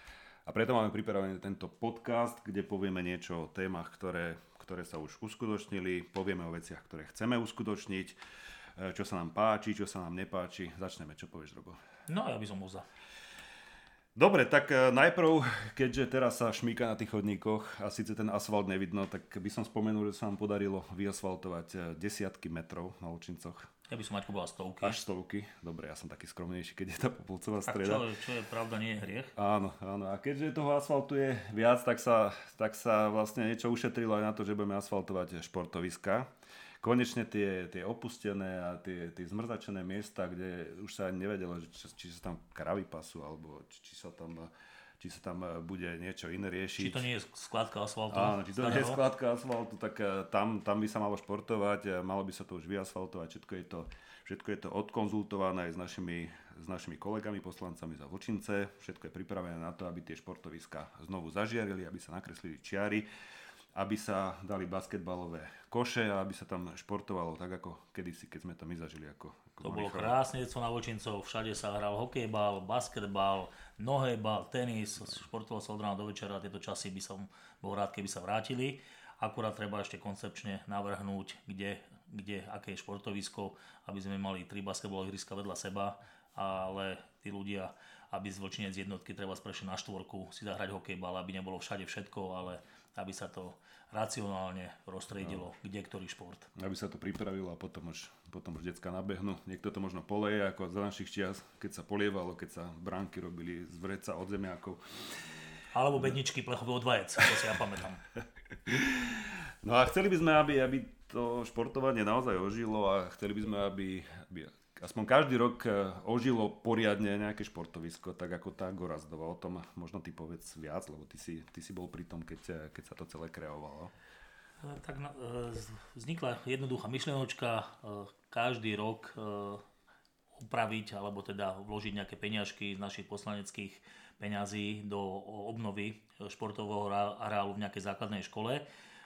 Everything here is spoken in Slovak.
A preto máme pripravený tento podcast, kde povieme niečo o témach, ktoré, ktoré sa už uskutočnili, povieme o veciach, ktoré chceme uskutočniť, e, čo sa nám páči, čo sa nám nepáči. Začneme, čo povieš, Robo? No, ja by som bol za. Dobre, tak e, najprv, keďže teraz sa šmíka na tých chodníkoch a síce ten asfalt nevidno, tak by som spomenul, že sa nám podarilo vyasfaltovať e, desiatky metrov na Lučincoch. Ja by som Maťko bola stovky. Až stovky. Dobre, ja som taký skromnejší, keď je tá popolcová streda. čo, čo je pravda, nie je hriech. Áno, áno. A keďže toho asfaltu je viac, tak sa, tak sa vlastne niečo ušetrilo aj na to, že budeme asfaltovať športoviska konečne tie, tie opustené a tie, tie zmrzačené miesta, kde už sa nevedelo, či, či sa tam kravy pasú, alebo či, či sa tam či sa tam bude niečo iné riešiť. Či to nie je skladka asfaltu? Áno, či to starého? nie je skladka asfaltu, tak eh, tam, tam by sa malo športovať, eh, malo by sa to už vyasfaltovať, všetko je to, všetko je to odkonzultované aj s našimi, s našimi kolegami, poslancami za Vlčince, všetko je pripravené na to, aby tie športoviska znovu zažiarili, aby sa nakreslili čiary aby sa dali basketbalové koše a aby sa tam športovalo tak ako kedysi, keď sme to my zažili. Ako, ako to bolo krásne detstvo na Vočincov, všade sa hral hokejbal, basketbal, nohejbal, tenis, športoval sa od rána do večera, tieto časy by som bol rád, keby sa vrátili. Akurát treba ešte koncepčne navrhnúť, kde, kde aké je športovisko, aby sme mali tri basketbalové ihriska vedľa seba, ale tí ľudia, aby z Vlčinec jednotky treba sprešne na štvorku si zahrať hokejbal, aby nebolo všade všetko, ale aby sa to racionálne roztriedilo, no. kde ktorý šport. Aby sa to pripravilo a potom už, potom už decka nabehnú. Niekto to možno poleje, ako za našich čias, keď sa polievalo, keď sa bránky robili z vreca od zemiakov. Alebo bedničky plechové od vajec, to si ja pamätám. No a chceli by sme, aby, aby to športovanie naozaj ožilo a chceli by sme, aby, aby aspoň každý rok e, ožilo poriadne nejaké športovisko, tak ako tá Gorazdova. O tom možno ty povedz viac, lebo ty si, ty si bol pri tom, keď, e, keď sa to celé kreovalo. E, tak vznikla jednoduchá myšlenočka každý rok upraviť alebo teda vložiť nejaké peňažky z našich poslaneckých peňazí do obnovy športového areálu v nejakej základnej škole